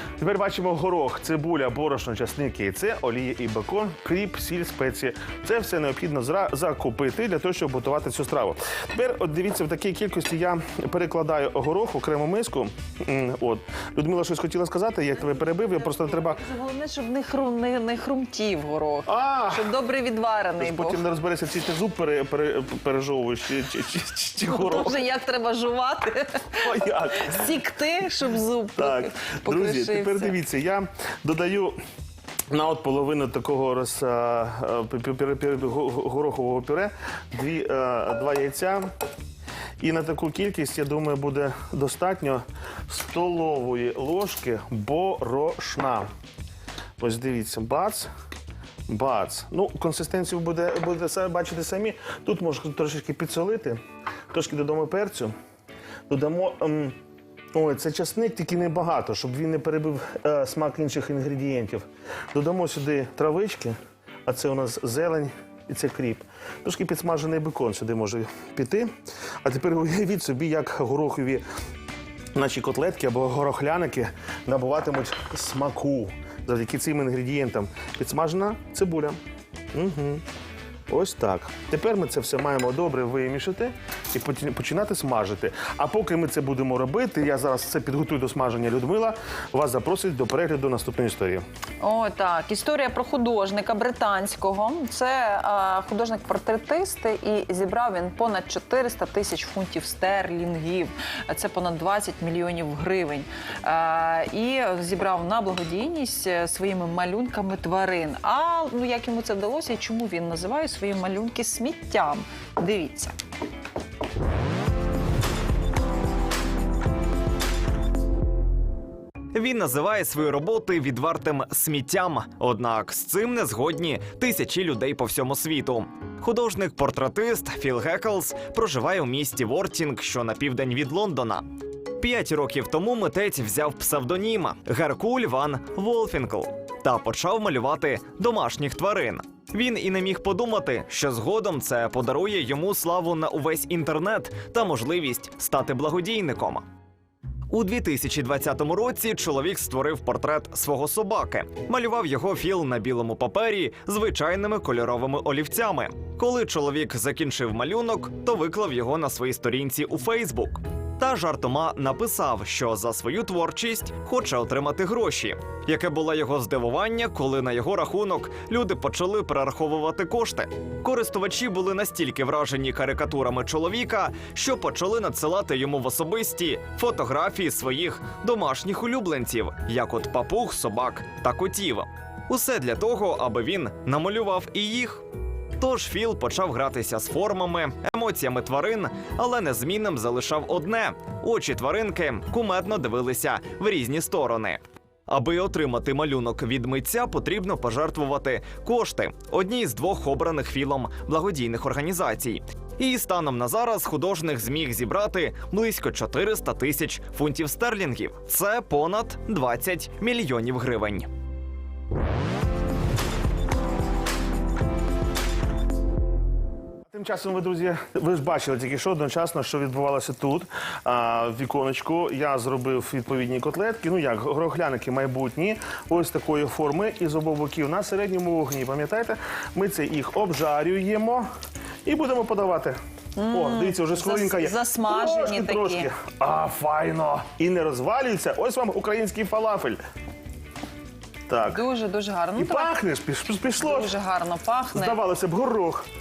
Тепер бачимо горох, цибуля, борошно, часник, яйце, олія і бекон, кріп, сіль, спеції. Це все необхідно зра- закупити для того, щоб готувати цю страву. Тепер, от дивіться, в такій кількості я перекладаю горох окрему миску. От Людмила щось хотіла сказати, я тебе перебив. Я просто треба. Головне, щоб не, хрум, не, не хрумтів горох. А! Щоб добре відварений був. Потім не розбереться, чи ти зуб пере, пере, пережовуєш, чи, чи, чи, чи, чи горох. Боже, як треба жувати, О, як? сікти, щоб зуб Так, друзі, тепер дивіться, я додаю. На от половину такого роз, а, а, пю- пюре- пюре- го- го- горохового пюре, дві, а, два яйця. І на таку кількість, я думаю, буде достатньо столової ложки борошна. Ось дивіться, бац. Бац. Ну, консистенцію буде, са- бачити самі. Тут можна трошечки підсолити, трошки додамо перцю. Додамо. ем, Ой, це часник, тільки небагато, щоб він не перебив е, смак інших інгредієнтів. Додамо сюди травички, а це у нас зелень і це кріп. Трошки підсмажений бекон сюди може піти. А тепер уявіть собі, як горохові наші котлетки або горохляники набуватимуть смаку завдяки цим інгредієнтам. Підсмажена цибуля. Угу. Ось так. Тепер ми це все маємо добре вимішати і починати смажити. А поки ми це будемо робити, я зараз це підготую до смаження Людмила. Вас запросить до перегляду наступної історії. О, так. Історія про художника британського. Це художник-портретист, і зібрав він понад 400 тисяч фунтів стерлінгів. Це понад 20 мільйонів гривень. А, і зібрав на благодійність е, своїми малюнками тварин. А ну як йому це вдалося і чому він називає свої малюнки сміттям? Дивіться. Він називає свої роботи відвертим сміттям. Однак з цим не згодні тисячі людей по всьому світу. Художник-портретист Філ Геклс проживає у місті Вортінг, що на південь від Лондона. П'ять років тому митець взяв псевдонім Геркуль Ван Волфінкл та почав малювати домашніх тварин. Він і не міг подумати, що згодом це подарує йому славу на увесь інтернет та можливість стати благодійником. У 2020 році чоловік створив портрет свого собаки, малював його філ на білому папері звичайними кольоровими олівцями. Коли чоловік закінчив малюнок, то виклав його на своїй сторінці у Фейсбук. Та жартома написав, що за свою творчість хоче отримати гроші. Яке було його здивування, коли на його рахунок люди почали перераховувати кошти. Користувачі були настільки вражені карикатурами чоловіка, що почали надсилати йому в особисті фотографії своїх домашніх улюбленців, як от папуг, собак та котів. Усе для того, аби він намалював і їх. Тож Філ почав гратися з формами, емоціями тварин, але незмінним залишав одне: очі тваринки кумедно дивилися в різні сторони. Аби отримати малюнок від митця, потрібно пожертвувати кошти одній з двох обраних філом благодійних організацій. І станом на зараз художник зміг зібрати близько 400 тисяч фунтів стерлінгів. Це понад 20 мільйонів гривень. Тим часом ви, друзі, ви ж бачили тільки що одночасно, що відбувалося тут. А, в віконечку я зробив відповідні котлетки. Ну як грохляники майбутні, ось такої форми і з обох боків на середньому вогні. Пам'ятаєте, ми це їх обжарюємо і будемо подавати. О, дивіться, вже скоринка є. засмажені трошки, такі. трошки. А, файно. І не розвалюється. Ось вам український фалафель. Так. Дуже дуже гарно. І Ну, давай. пахне ж, піш- пішло. Дуже гарно пахне. Здавалося б, горох.